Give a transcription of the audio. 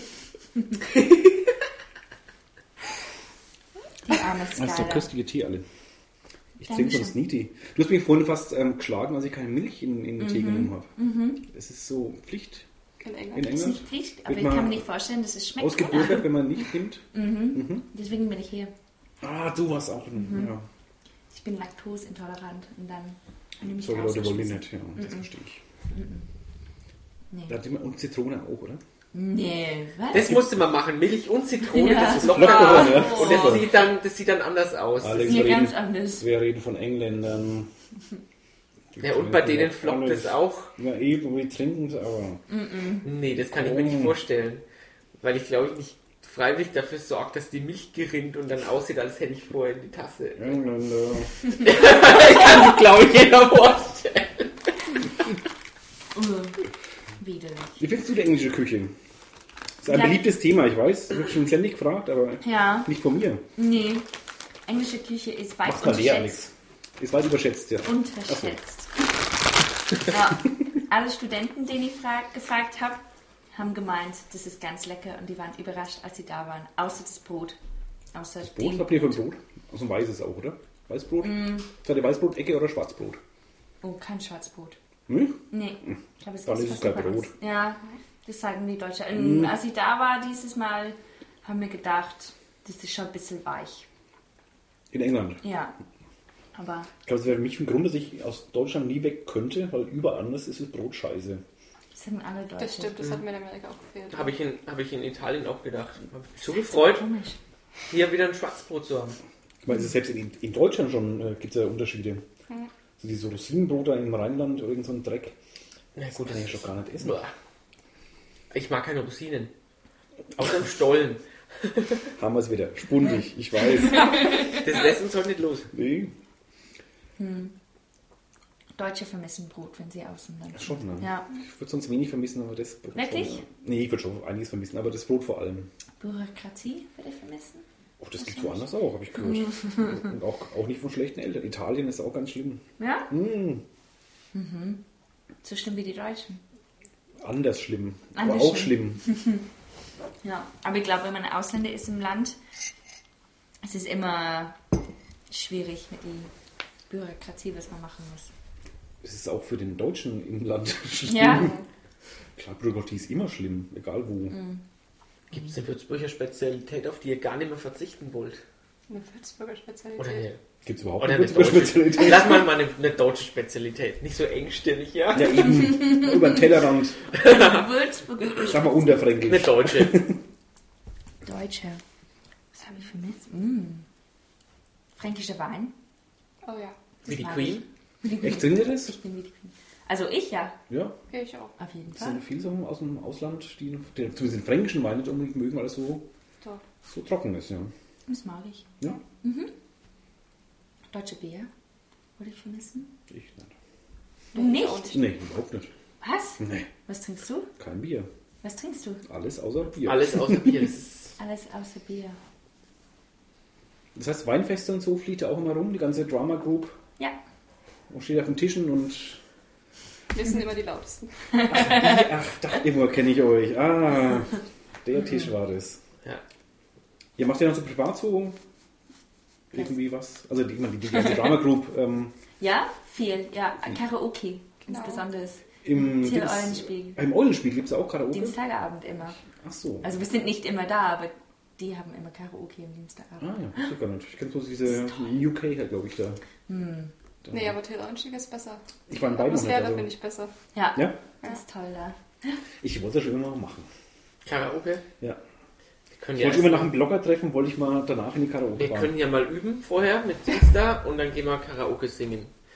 Die arme Skylar. köstliche Tee alle. Ich Dankeschön. trinke sonst nie Tee. Du hast mich vorhin fast ähm, geschlagen, als ich keine Milch in, in den Mhm. Tee genommen habe. Es ist so Pflicht In in Das England. ist England. nicht Pflicht, aber Wird ich kann mal mir nicht vorstellen, dass es schmeckt. Ausgebürgert, oder? wenn man nicht nimmt. Mhm. Deswegen bin ich hier. Ah, du hast auch Mhm. einen. Ja. Ich bin laktoseintolerant und dann nehme ich Solche Leute wollen die rausgeschmissen. nicht, ja, Mhm. das verstehe ich. Nee. Da hat immer, und Zitrone auch, oder? Nee, was? Das musste man machen. Milch und Zitrone, Ja. das ist Locker, locker. ja. Und das sieht, dann, das sieht dann anders aus. Alle- ist mir reden. ganz anders. Wir reden von Engländern. Ja, und bei denen flockt es auch. Ja, eben, wir eh, trinken es aber. Mhm. Nee, das kann ich mir nicht Oh. vorstellen. Weil ich glaube ich nicht freiwillig dafür sorgt, dass die Milch gerinnt und dann aussieht, als hätte ich vorher in die Tasse. Das kann sich, glaube ich, jeder vorstellen. Oh, Widerlich. Wie findest du die englische Küche? Ist ein Ja. beliebtes Thema, ich weiß. Wird schon ständig gefragt, aber Ja, nicht von mir. nee. Englische Küche ist weit Macht eh mal leer, unterschätzt. Alex. Ist weit überschätzt, ja. Unterschätzt. ja. Alle Studenten, denen ich frag, gefragt habe, haben gemeint, das ist ganz lecker und die waren überrascht, als sie da waren. Außer das Brot. Außer das Brot, dem habt ihr für ein Brot? Also ein weißes auch, oder? Weißbrot? Mm. Seid ihr Weißbrot, Ecke oder Schwarzbrot? Oh, kein Schwarzbrot. Hm? Nee, ich glaube, es Dann gibt's ist es kein fast überall. Brot. Hm. Ja, das sagen die Deutschen. Ähm, Als ich da war dieses Mal, haben wir gedacht, das ist schon ein bisschen weich. In England. Ja, aber Ich glaube, das wäre für mich ein Grund, dass ich aus Deutschland nie weg könnte, weil überall anders ist es Brot scheiße. das sind alle Deutsche. Das stimmt, das hat mir in Amerika auch gefehlt. Habe ich, in- hab ich in Italien auch gedacht. Hab mich so gefreut, Komisch. hier wieder ein Schwarzbrot zu haben. Ich meine, es ist selbst in, in Deutschland schon äh, gibt es ja Unterschiede. So diese Rosinenbrote im Rheinland oder irgend so ein Dreck. Na Gut, kann ich ja schon gar nicht essen. Boah. Ich mag keine Rosinen. Außer im Stollen. Haben wir es wieder. Spundig, ich weiß. Das lässt uns heute nicht los. nee. Deutsche vermissen Brot, wenn sie außen sind. Schon, ne? Ja, Ich würde sonst wenig vermissen, aber das Brot. Wirklich? Schon, ja. nee, ich würde schon einiges vermissen, aber das Brot vor allem. Bürokratie würde ich vermissen. Oh, das gibt woanders auch, habe ich gehört. Und auch, auch nicht von schlechten Eltern. Italien ist auch ganz schlimm. Ja? Mhm. Mm, So schlimm wie die Deutschen. anders schlimm. aber Anders auch schlimm. schlimm. Ja, aber ich glaube, wenn man ein Ausländer ist im Land, es ist immer schwierig mit der Bürokratie, was man machen muss. Es ist auch für den Deutschen im Land schlimm. Ja, Mhm. Klar, Bürokratie ist immer schlimm, egal wo. Gibt es eine Würzburger Spezialität, auf die ihr gar nicht mehr verzichten wollt? Eine Würzburger Spezialität. Oder eine, Gibt es überhaupt oder eine eine Würzburger deutsche Spezialität? Lass mal mal eine, eine deutsche Spezialität. Nicht so engstirnig, ja? Ja, eben. Über den Tellerrand. Würzburg. Sag mal unterfränkisch. Eine deutsche. Deutsche. Was habe ich vermisst? Mm. Fränkischer Wein. Oh ja, Wie die Queen. Echt, sind ihr das? Ich bin wie die Queen. Also ich ja, Ja. gehe ich auch. auf jeden Es sind Fall. viele Sachen aus dem Ausland, die, die zumindest den fränkischen Wein nicht unbedingt mögen, weil es so, Doch. so trocken ist, ja. Das mag ich. Ja, Deutsche Bier würde ich vermissen. ich nicht. Du auch nicht? nicht. Nee, überhaupt nicht. Was? Nee, Was trinkst du? kein Bier. Was trinkst du? Alles außer Bier. Alles außer Bier. Das ist Alles außer Bier. Das heißt, Weinfeste und so fliegt ja auch immer rum, die ganze Drama Group. Ja. Und steht auf den Tischen und. Wir sind immer die lautesten. Ach, da irgendwo kenne ich euch. Ah, Mhm. der Tisch war das. ja. Ihr macht ja dann so privat so irgendwie was. Also die, ich meine, die, die ganze Drama Group ähm, Ja? Viel. Ja. Karaoke. Ganz Genau. besonders. im. Till gibt's- Eulenspiegel. Im Eulenspiel gibt es auch Karaoke. Dienstagabend immer. Ach so. Also wir sind nicht immer da, aber die haben immer Karaoke am Dienstagabend. ah ja, wusste ich gar nicht. Ich kenne bloß diese UK halt, glaube ich, da. Da. Nee, aber Taylor und Schick ist besser. ich war in beiden Atmosphäre also- finde ich besser. Ja. Ja? Das ist toll da. Ich wollte das schon immer mal machen. Karaoke. Ja. Wir können Ich ja, wollte immer nach erst- einem Blogger treffen, wollte ich mal danach in die Karaoke wir fahren. können ja mal üben vorher mit Insta und dann gehen wir Karaoke singen.